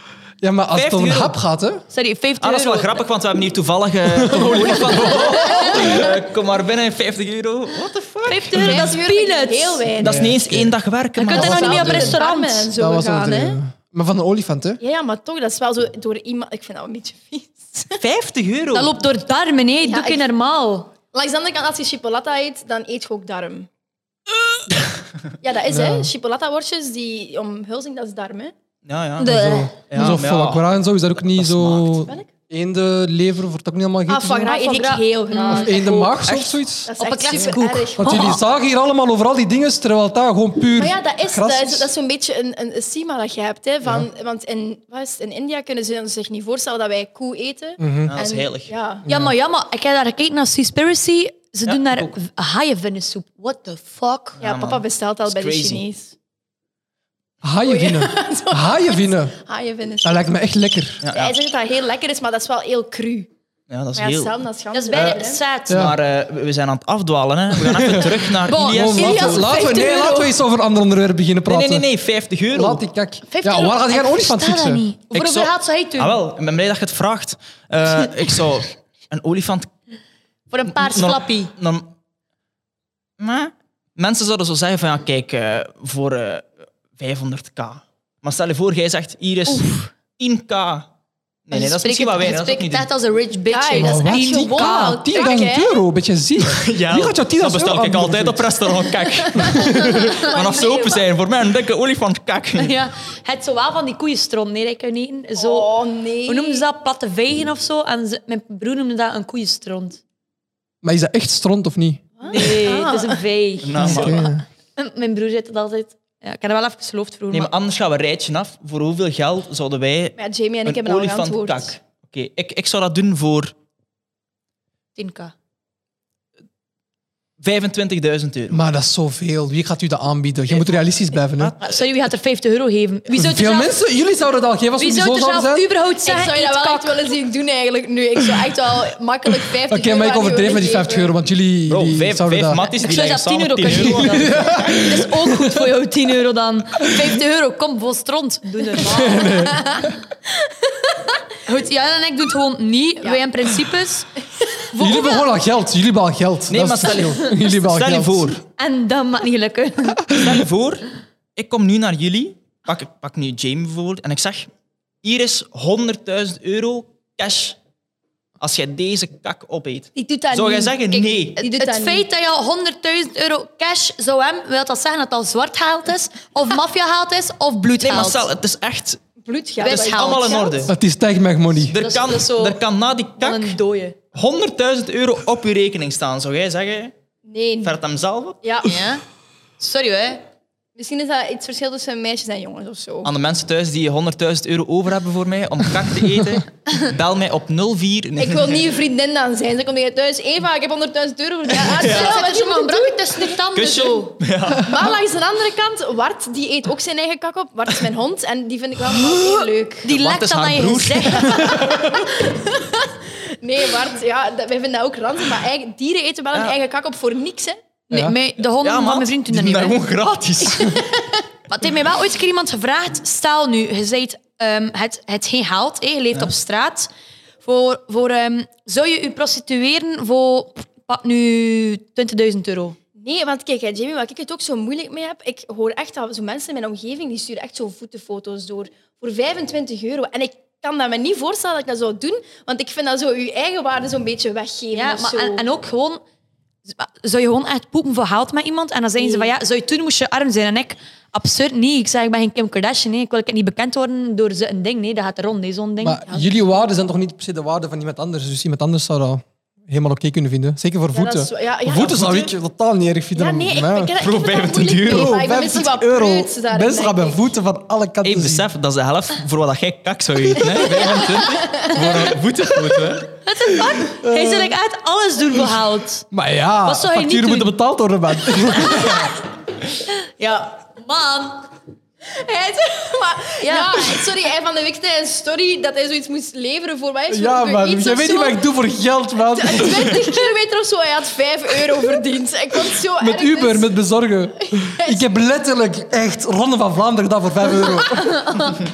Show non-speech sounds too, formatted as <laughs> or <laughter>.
Ja, maar als het om 50 een euro. hap gaat, hè? sorry, 50 Ah, dat is wel euro. grappig, want we hebben hier toevallig eh, een olifant. Eh, Kom maar binnen, 50 euro. What the fuck? 50 euro, dat is 50 euro vind ik peanuts. Heel weinig. Dat is niet eens één dag werken, kunt man. er nog niet Zelfs op door de restaurant. darmen en dat zo was gaan, hè? overdreven. Maar van een olifant, hè? Ja, ja, maar toch, dat is wel zo door iemand... Ik vind dat een beetje vies. 50 euro? Dat loopt door darmen, nee. Doe Ja, ik ik- normaal. Langs de andere kant, als je chipolata eet, dan eet je ook darm. <laughs> ja, dat is hè. Chipolata-worstjes, die omhulzing, dat is darm hè. Ja, ja. De... Ja, zo maar foie ja. gras en zo, is dat ook niet dat zo... smaakt. Welk? Eendenlever wordt ook niet helemaal Ah, gegeten. foie gras eet ik heel graag. Eén de maag of echt. zoiets. Dat is Op een echt klassieke super koek. erg. Want jullie zagen hier allemaal over al die dingen, terwijl dat gewoon puur Maar ja, dat is, gras dat is, dat is zo'n beetje een, een, een stigma dat je hebt. Hè, van, Want in, wat is het, in India kunnen ze zich niet voorstellen dat wij koe eten. Mhm. Ja, dat is En- heilig. Ja. Ja, maar ja, maar ik heb daar gekeken naar Seaspiracy. Ze doen daar haaienvennesoep. What the fuck? Ja, Ja, man. papa bestelt al Dat bij is de crazy. Chinees. <laughs> Haaienvinnen. Haaienvinnen. Ah, Haaien vinden Dat lijkt me echt lekker. Ja, Hij ja. zegt dat het heel lekker is, maar dat is wel heel cru. Ja, dat is Maar ja, heel... hetzelfde als Dat is ganzen. bijna hè. set. Ja. Maar eh, we- we zijn aan het afdwalen, hè. We gaan even terug naar Bon, Ilias. bon, Oh, Laten we- Ilias, laten we, 50 nee, euro. laten we eens over een ander onderwerp beginnen Nee, praten. nee, nee, nee, 50 euro. eh? Laat die kak. 50 Ja, waar gaat jij een Ik olifant versta dat fixen? niet. Voor hoeveel zou- geld zou hij het doen? Ah, wel, ik ben blij dat je het vraagt. Eh, ik zou een olifant... Voor een paars norm- flappie. norm- maar mensen zouden zo zeggen van, ja, kijk, eh, voor eh, 500k Maar stel je voor, jij zegt, hier is 10k. Nee, nee, dat is misschien wat weinig. Dat is ook spreekt niet het echt als een rich bitch. Ja, hè. Oh, dat is Maar echt wat? gewoon- Wow, 10.000 kijk, hè. euro, beetje ziek. doen. <laughs> ja, Wie gaat jou 10.000 euro dat bestel ik aanbieden? altijd op <laughs> restaurant, kak. Vanaf ze open zijn, voor mij een dikke olifant, kak. Ja, het zo wel van die koeienstron, nee, dat kan je niet. eten. Zo, Oh nee. Hoe noemden ze dat? Platte vegen of zo? En ze- mijn broer noemde dat een koeienstront. Maar is dat echt stront of niet? Nee, het is een veeg. Nou, maar- Oké. Ah. Mijn broer zei dat altijd. Ja, ik heb dat wel even geloofd vroeger. Nee, maar maar- anders gaan we een rijtje af. Voor hoeveel geld zouden wij Maar ja, Jamie en ik een hebben al olifant, geantwoord. kak? Oké, ik, ik zou dat doen voor 10k. 25.000 euro. Maar dat is zoveel. Wie gaat u dat aanbieden? Je moet realistisch blijven. Hè? Maar Sorry, wie gaat er 50 euro geven? Wie zou het er Veel zelf- mensen, jullie zouden dat al geven als Wie jullie zou zo het er zouden zelf zijn. überhaupt Ik zeggen? zou je dat Eet wel kak. echt willen zien doen eigenlijk nu. Ik zou echt wel makkelijk 50 Oké, maar ik euro aan u overdreef met die willen 50 euro, geven. want jullie, Bro, jullie vijf, zouden vijf dat... matties Ik die zou leggen dat 10 samen euro 10 kunnen euro. geven. <laughs> Dat is ook goed voor jou, 10 euro dan. 50 euro, kom, vol stront. Doe normaal. <laughs> Goed, Jan en ik doen het gewoon niet. Wij hebben principes. Voor Jullie hebben hoeveel- gewoon al geld. Jullie hebben al geld. Nee, dat is maar het stel je- <laughs> verschil. Jullie hebben al <laughs> Stel je geld. voor, En dat mag niet lukken. Stel je voor, ik kom nu naar jullie, pak, pak nu Jamie bijvoorbeeld, en ik zeg, hier is 100.000 euro cash als jij deze kak opeet. Die doet dat Zou jij niet. zeggen Kijk, nee? Die doet het dat feit niet. dat je al 100.000 euro cash zou hebben, wil dat zeggen dat dat zwart geld is, <laughs> of maffia geld is, of Nee, maar bloedgeld. stel, het is echt, Bloedgeld. Het het is Geld. allemaal in orde. Het is tag mag money. Er Dat is- kan, dat is zo- er kan na die kak Van een dode. 100.000 euro op je rekening staan. Zou jij zeggen, Nee. vert hem zelf op? <laughs> Ja. Ja? Sorry hè. Misschien is dat iets verschil tussen meisjes en jongens of zo. Aan de mensen thuis die 100.000 euro over hebben voor mij om kak te eten, <laughs> bel mij op 04. Nee. Ik wil niet je vriendin dan zijn. Dan kom je thuis. Eva, ik heb 100.000 euro voor <laughs> ja. Ah, Ja. zo, Zet wat er zo je maar een moet brak tussen de tanden Kusje. zo. doen. Maar langs de andere kant, Wart, die eet ook zijn eigen kak op. Wart is mijn hond en die vind ik wel heel leuk. Die Bart lekt is dan haar aan je broer. gezicht. Nee, Wart, ja, dat- wij vinden dat ook ranzig. Maar eigen, dieren eten wel hun eigen kak op voor niks, hè. Nee, Ja. mij- de honden maar van Oh, mijn vriend doen dat die niet. hè. doen dat gewoon gratis. Maar het heeft mij wel ooit een keer iemand gevraagd. Stel nu, je zegt ehm, het, het geen geld, hè, je leeft op straat. Voor, voor, ehm, zou je je prostitueren voor pak nu 20.000 euro? Nee, want kijk, hè, Jamie, waar ik het ook zo moeilijk mee heb, ik hoor echt dat zo mensen in mijn omgeving die sturen echt zo voetenfoto's door voor 25 euro. En ik kan dat me niet voorstellen dat ik dat zou doen, want ik vind dat zo je eigen waarde zo'n beetje weggeven. Ja, of maar zo. en, en ook gewoon... Zou je gewoon echt poepen voor geld met iemand? En dan zeggen ze Nee. van ja, zou je toen moest je arm zijn? En ik, absurd, nee. Ik zeg, ik ben geen Kim Kardashian. Nee. Ik wil niet bekend worden door zo'n ding. Nee, dat gaat er rond, hè, zo'n ding. Maar jullie waarden zijn toch niet per se de waarden van iemand anders? Dus iemand anders zou dat helemaal oké kunnen vinden. Zeker voor Ja, dat voeten. is- ja, ja. voeten zou ik totaal niet erg vinden. ja, om- nee, ik, ik, maar ja. ik, ik heb Bro, het wel 25 moeilijk mee, Bro, maar ik ben misschien wat 25 euro. preuts daarin, Mensen gaan denk bij <laughs> ik. voeten van alle kanten Ik zien. besef, dat is de helft voor wat jij kak zou eten. Hè? 25 voor een voetenfoto. hè. Hij zou like, echt alles doen voor geld. Maar ja, Wat zou je niet facturen moeten doen? betaald worden, <laughs> man. Ja. Man, Hij is- maar- ja. Ja. sorry, hij van de week zei een story dat hij zoiets moest leveren voor mij. ja, man. Jij weet niet wat ik doe voor geld, man. 20 kilometer of zo, hij had 5 euro verdiend. Ik vond het zo Met erg, Uber, dus- met bezorgen. <laughs> Ik heb letterlijk echt Ronde van Vlaanderen gedaan voor 5 euro. <laughs>